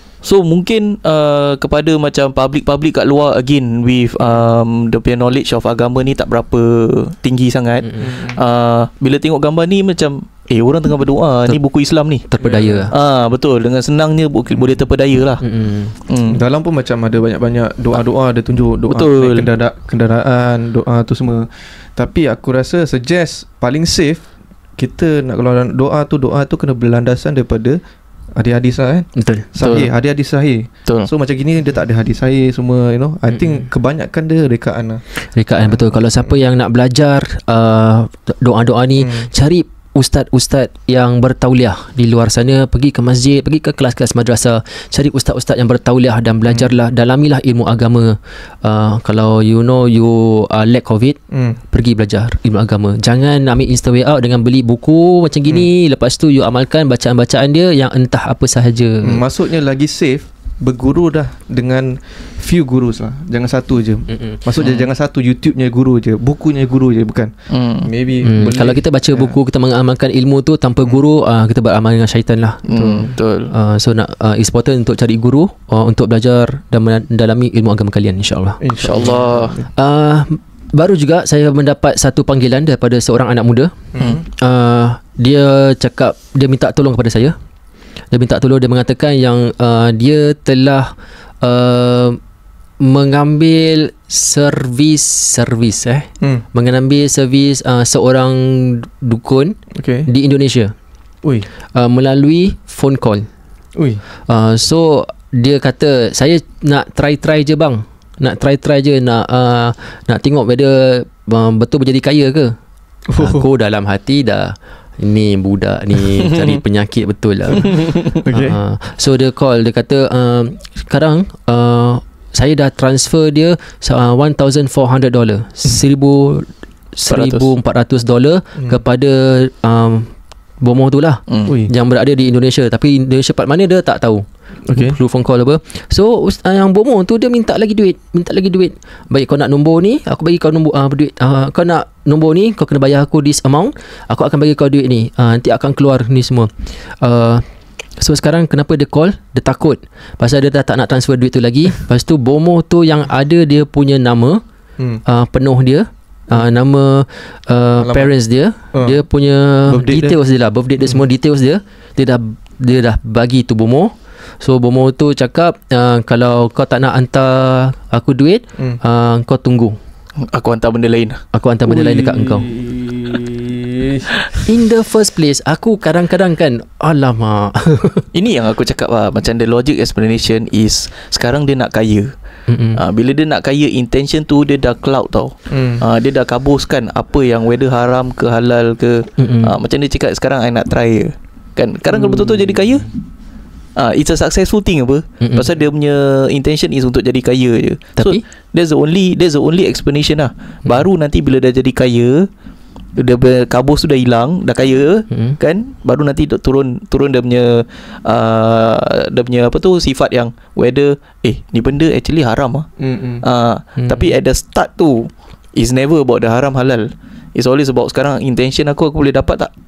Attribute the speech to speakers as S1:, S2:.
S1: So mungkin uh, kepada macam public-public kat luar again with um, the knowledge of agama ni tak berapa tinggi sangat. Uh, bila tengok gambar ni macam eh orang tengah berdoa
S2: Ter-
S1: ni buku Islam ni.
S2: Terpedaya.
S1: Ah betul dengan senangnya bu- boleh terpedaya lah. Hmm.
S3: Dalam pun macam ada banyak-banyak doa-doa Dia tunjuk doa
S1: Betul.
S3: naik kendara, kendaraan Doa tu semua Tapi aku rasa suggest Paling safe Kita nak kalau doa tu Doa tu kena berlandasan daripada Hadis-hadis lah kan
S2: Betul.
S3: Sahih Hadis-hadis sahih
S1: Betul.
S3: So macam gini Dia tak ada hadis sahih Semua you know I think kebanyakan dia rekaan lah
S2: Rekaan betul. Kalau siapa yang nak belajar uh, doa-doa ni,
S3: Hmm.
S2: cari ustaz-ustaz yang bertauliah di luar sana, pergi ke masjid, pergi ke kelas-kelas madrasah, cari ustaz-ustaz yang bertauliah dan belajarlah, dalamilah ilmu agama. Uh, kalau you know you uh, lack covid,
S3: hmm.
S2: pergi belajar ilmu agama. Jangan ambil instant way out dengan beli buku macam gini, lepas tu you amalkan bacaan-bacaan dia yang entah apa sahaja.
S3: Hmm. Maksudnya lagi safe Berguru dah Dengan Few gurus lah Jangan satu je
S2: Mm-mm.
S3: Maksudnya jangan satu YouTube-nya guru je Bukunya guru je Bukan
S1: Hmm.
S3: Maybe boleh-
S2: kalau kita baca
S3: Ya.
S2: buku kita mengamalkan ilmu tu tanpa guru uh, kita beramal dengan syaitan lah.
S1: Hmm. Betul.
S2: Uh, so nak uh, it's important untuk cari guru uh, untuk belajar dan mendalami ilmu agama kalian insyaallah.
S1: InsyaAllah.
S2: Uh, baru juga saya mendapat satu panggilan daripada seorang anak muda.
S3: Hmm.
S2: Uh, dia cakap dia minta tolong kepada saya. Dia minta tolong dia mengatakan yang uh, dia telah uh, mengambil servis servis eh
S3: Hmm.
S2: mengambil servis uh, seorang dukun
S3: Okay
S2: di Indonesia
S3: Ui
S2: uh, melalui phone call.
S3: Ui
S2: Uh, so dia kata saya nak try-try je bang. Nak try-try je nak uh, nak tengok whether uh, betul menjadi kaya ke. Aku dalam hati dah ini budak ni cari penyakit betul lah.
S3: Okay.
S2: Uh, so dia call dia kata uh, sekarang uh, saya dah transfer dia uh, 1400 dollar. 1000 1400 dolar
S3: Hmm.
S2: kepada um, bomoh tu lah
S1: Hmm.
S3: Ui
S2: yang berada di Indonesia tapi Indonesia part mana dia tak tahu
S3: Okay.
S2: Perlu phone call apa. So uh, yang bomo tu Dia minta lagi duit. Minta lagi duit. Baik kau nak nombor ni Aku bagi kau nombor uh, duit. Uh, Kau nak nombor ni Kau kena bayar aku this amount. Aku akan bagi kau duit ni. Uh, Nanti akan keluar ni semua. Uh, So sekarang kenapa dia call? Dia takut. Pasal dia dah tak nak transfer duit tu lagi. Lepas tu bomo tu yang ada Dia punya nama
S3: hmm.
S2: uh, Penuh dia. Uh, Nama uh, parents dia.
S3: Ah.
S2: Dia punya
S3: Birthday dia.
S2: details dia. lah. Birthday dia semua details dia. Dia dah Dia dah bagi tu bomo So bomo tu cakap uh, Kalau kau tak nak hantar Aku duit
S3: Hmm.
S2: uh, Kau tunggu
S1: Aku hantar benda lain.
S2: Aku hantar benda lain dekat engkau
S3: Ui.
S2: In the first place Aku kadang-kadang kan Alamak
S1: Ini yang aku cakap lah Macam the logic explanation is Sekarang dia nak kaya
S2: Mm-mm.
S1: uh, Bila dia nak kaya Intention tu dia dah cloud tau
S3: Hmm.
S1: uh, Dia dah kabuskan Apa yang whether haram ke halal ke
S2: Mm-mm.
S1: uh, Macam dia cakap Sekarang I nak try je Kan Sekarang kalau betul-betul jadi kaya uh, It's a successful thing apa
S2: Mm-mm.
S1: Pasal dia punya Intention is untuk jadi kaya je
S2: Tapi?
S1: So That's the only That's the only explanation lah Baru nanti bila dah jadi kaya dia punya kabus tu dah hilang dah kaya
S2: Mm-mm.
S1: kan baru nanti turun turun dia punya uh, dia punya apa tu sifat yang whether eh ni benda actually haram ah
S3: Hmm. hmm.
S1: uh,
S2: Hmm.
S1: tapi at the start tu is never about the haram halal it's always about sekarang intention aku aku boleh dapat tak